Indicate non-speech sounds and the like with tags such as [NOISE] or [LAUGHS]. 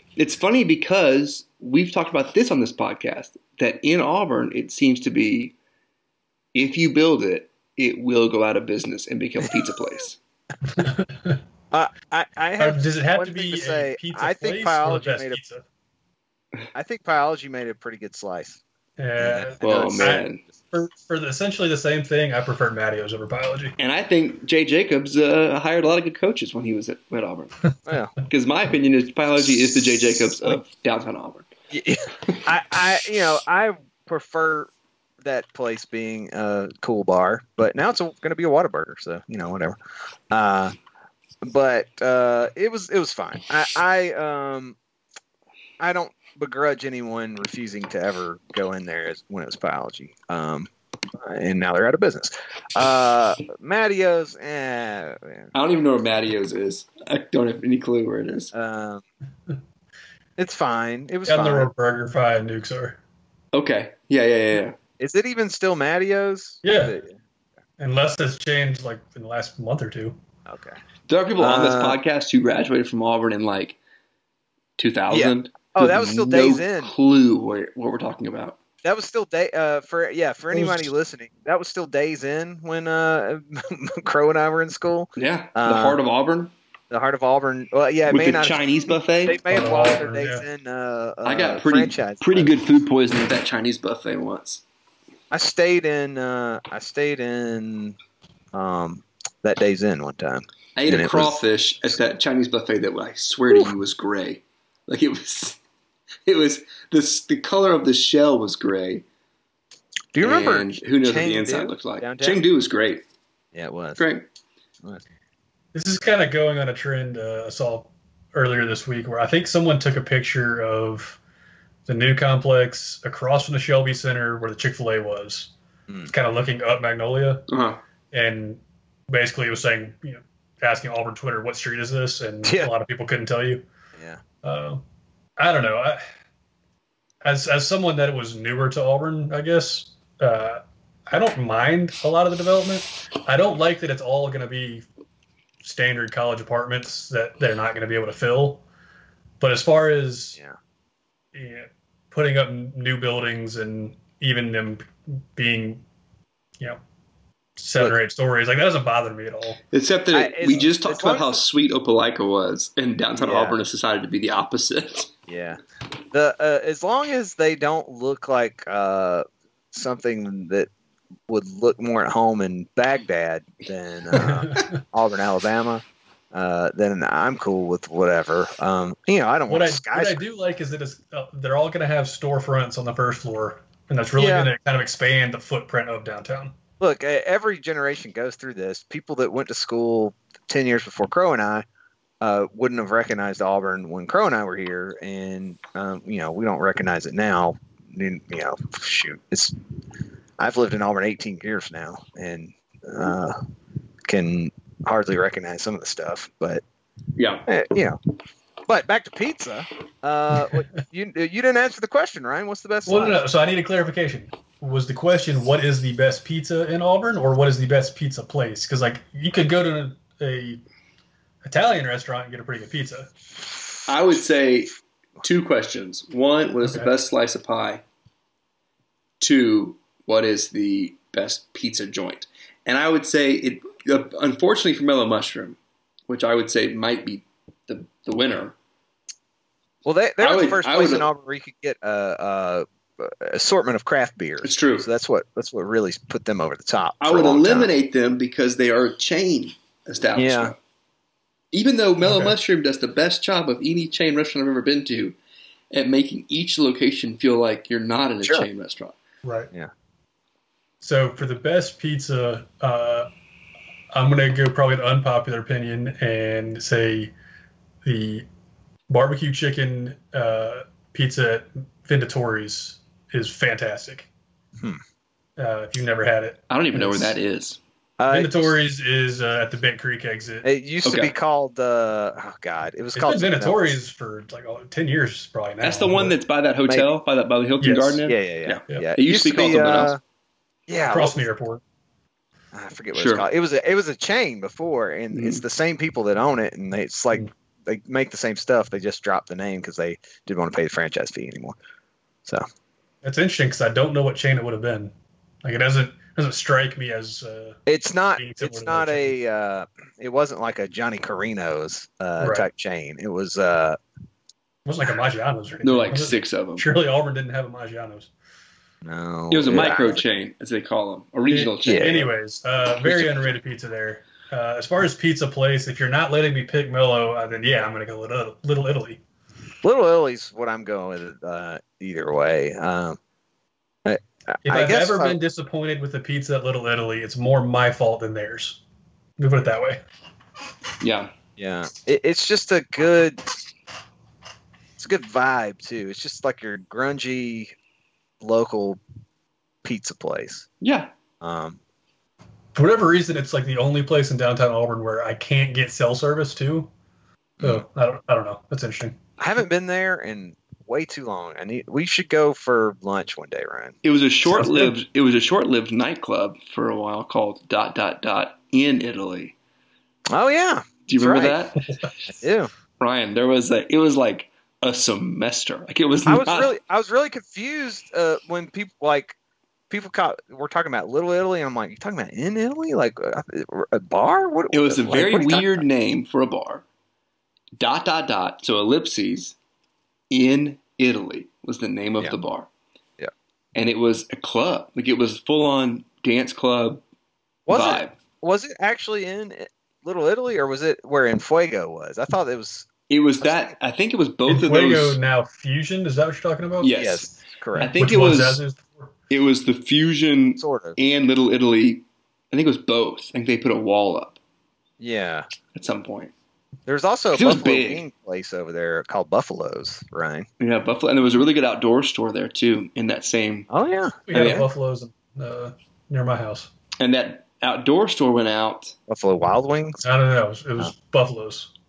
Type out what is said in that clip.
It's funny because we've talked about this on this podcast that in Auburn, it seems to be if you build it, it will go out of business and become a pizza place. Uh, I I Uh, have does it have one to thing be to a say, pizza I think place or biology the best made a- pizza? I think biology made a pretty good slice. Yeah. Oh, [LAUGHS] I- man. For, for the, essentially the same thing, I prefer Matteo's over biology. And I think Jay Jacobs uh, hired a lot of good coaches when he was at, at Auburn. Well, Because my opinion is biology is the Jay Jacobs of downtown Auburn. I, [LAUGHS] I you know I prefer that place being a cool bar, but now it's going to be a Whataburger, so you know whatever. Uh, but uh, it was it was fine. I, I um I don't begrudge anyone refusing to ever go in there as, when it was biology. Um, and now they're out of business. Uh, Mattios, eh, I don't even know where Mattios is. I don't have any clue where it is. um, it's fine. It was I don't know fine. where Burger Fi and Nukes are. Okay. Yeah, yeah, yeah, yeah. Is it even still Mattios? Yeah. Unless it's changed like in the last month or two. Okay. There are people on this Uh, podcast who graduated from Auburn in like 2000. Oh, who that have was still no days in. Clue where, what we're talking about. That was still day uh, for yeah for It was anybody just- listening. That was still days in when uh, [LAUGHS] Crow and I were in school. Yeah, the Uh, heart of Auburn The heart of Auburn. Well, yeah, it with may the not. Chinese buffet. They may have lost their days Yeah. in. Uh, uh, I got pretty franchise, pretty but good food poisoning at that Chinese buffet once. I stayed in. Uh, I stayed in. Um, that days in one time. I ate And it a was- crawfish at that Chinese buffet that I swear to you was gray. Like it was, [LAUGHS] it was this the color of the shell was gray. Do you remember? And who knows what the Chengdu inside looked like? downtown? Chengdu was great. Yeah, it was. Great. This is kind of going on a trend uh, I saw earlier this week where I think someone took a picture of the new complex across from the Shelby Center where the Chick fil A was, Hmm. kind of looking up Magnolia. Uh-huh. And basically it was saying, you know, asking Auburn Twitter, what street is this? And [LAUGHS] Yeah. a lot of people couldn't tell you. Yeah. Uh, I don't know. I, as, as someone that was newer to Auburn, I guess, uh, I don't mind a lot of the development. I don't like that it's all going to be standard college apartments that they're not going to be able to fill. But as far as Yeah. yeah, putting up n- new buildings and even them being, you know, seven or eight stories, like that doesn't bother me at all. Except that I- it- it's- we just as talked long about how as- sweet Opelika was, and downtown Yeah. Auburn has decided to be the opposite. [LAUGHS] Yeah. The uh, as long as they don't look like uh, something that would look more at home in Baghdad than uh, [LAUGHS] Auburn, Alabama, uh, then I'm cool with whatever. Um, you know, I don't What want I, what I skyscrapers. do like is that it's, uh, they're all going to have storefronts on the first floor, and that's really Yeah. going to kind of expand the footprint of downtown. Look, eh, every generation goes through this. People that went to school ten years before Crow and I. Uh, wouldn't have recognized Auburn when Crow and I were here, and um, you know we don't recognize it now. You know, shoot, it's I've lived in Auburn 18 years now and uh, can hardly recognize some of the stuff, but Yeah. eh, you know. But back to pizza. Uh, [LAUGHS] what, you you didn't answer the question, Ryan. What's the best? Well, no, slice? no. So I need a clarification. Was the question what is the best pizza in Auburn, or what is the best pizza place? Because like you could go to a, a Italian restaurant and get a pretty good pizza. I would say two questions. One, what is the Okay. best slice of pie? Two, what is the best pizza joint? And I would say it, unfortunately for Mellow Mushroom, which I would say might be the, the winner. Well, they, I they're the would- first I place would- in Auburn where you could get a, a, assortment of craft beers. It's true. So that's what that's what really put them over the top. I for a would long time. eliminate them because they are a chain establishment. Even though Mellow Okay. Mushroom does the best job of any chain restaurant I've ever been to at making each location feel like you're not in a Sure. chain restaurant. Right. Yeah. So for the best pizza, uh, I'm gonna go probably an unpopular opinion and say the barbecue chicken uh, pizza at Venditori's is fantastic. Hmm. Uh, if you've never had it, I don't even know where Yes. that is. Uh, it, used- Venditori's is uh, at the Bent Creek exit. it used to Okay. be called. Uh, oh God, it was It's called been something else. Venatori's for like oh, ten years probably now. That's the one that's by that hotel, by that by the Hilton Yes. Garden. Inn? Um, Yeah, yeah, yeah. Yeah. yeah. It used to be called something else. uh, Yeah, across what from the airport. I forget what Sure. it's called. It was a it was a chain before, and Mhm. it's the same people that own it, and they, it's like Mhm. they make the same stuff. They just dropped the name because they didn't want to pay the franchise fee anymore. That's interesting because I don't know what chain it would have been. Like it doesn't doesn't strike me as uh, It's not Being similar it's to not the a uh, it wasn't like a Johnny Carino's uh, Right. type chain. It was uh, it wasn't like a Maggiano's or anything. There were like was it? six of them. Surely Auburn didn't have a Maggiano's. no, It was a yeah. micro chain, as they call them, a regional chain. Anyways, uh, very underrated pizza there. Uh, as far as pizza place, if you're not letting me pick Mello, uh, then yeah, I'm gonna go Little, little Italy. Little Ellie's what I'm going with uh, either way. Um, I, I- If I I've guess ever I- been disappointed with the pizza at Little Italy, it's more my fault than theirs. We put it that way. Yeah. Yeah, it, it's just a good, it's a good vibe too. It's just like your grungy local pizza place. Yeah. Um, For whatever reason, it's like the only place in downtown Auburn where I can't get cell service to. Hmm. So I don't, I don't know. That's interesting. I haven't been there in way too long. I need. We should go for lunch one day, Ryan. It was a short-lived. It was a short-lived nightclub for a while called dot dot dot in Italy. Oh yeah, Do you That's remember right. that, I do. Ryan? There was a. It was like a semester. Like it was. I was not- really, I was really confused uh, when people like people caught, were talking about Little Italy, and I'm like, you talking about in Italy, like a, a bar? What? It was a like, very what are you talking- weird name for a bar. Dot dot dot. So ellipses in Italy was the name of Yeah. the bar. Yeah. And it was a club. Like it was full on dance club Was vibe. it? Was it actually in I- Little Italy, or was it where Enfuego was? I thought it was. It was that I think it was both It's of Fuego those. now fusion. Is that what you're talking about? Yes. Yes, correct. I think Which it was Zazu's- it was the fusion sort of. and Little Italy. I think it was both. I think they put a wall up Yeah. at some point. There's also a It was buffalo big. wing place over there called Buffalo's, Ryan. Yeah, Buffalo, and there was a really good outdoor store there too. In that same Oh yeah. We got Yeah. buffaloes uh, near my house. and that outdoor store went out. Buffalo Wild Wings. I don't know. It was, it was buffaloes.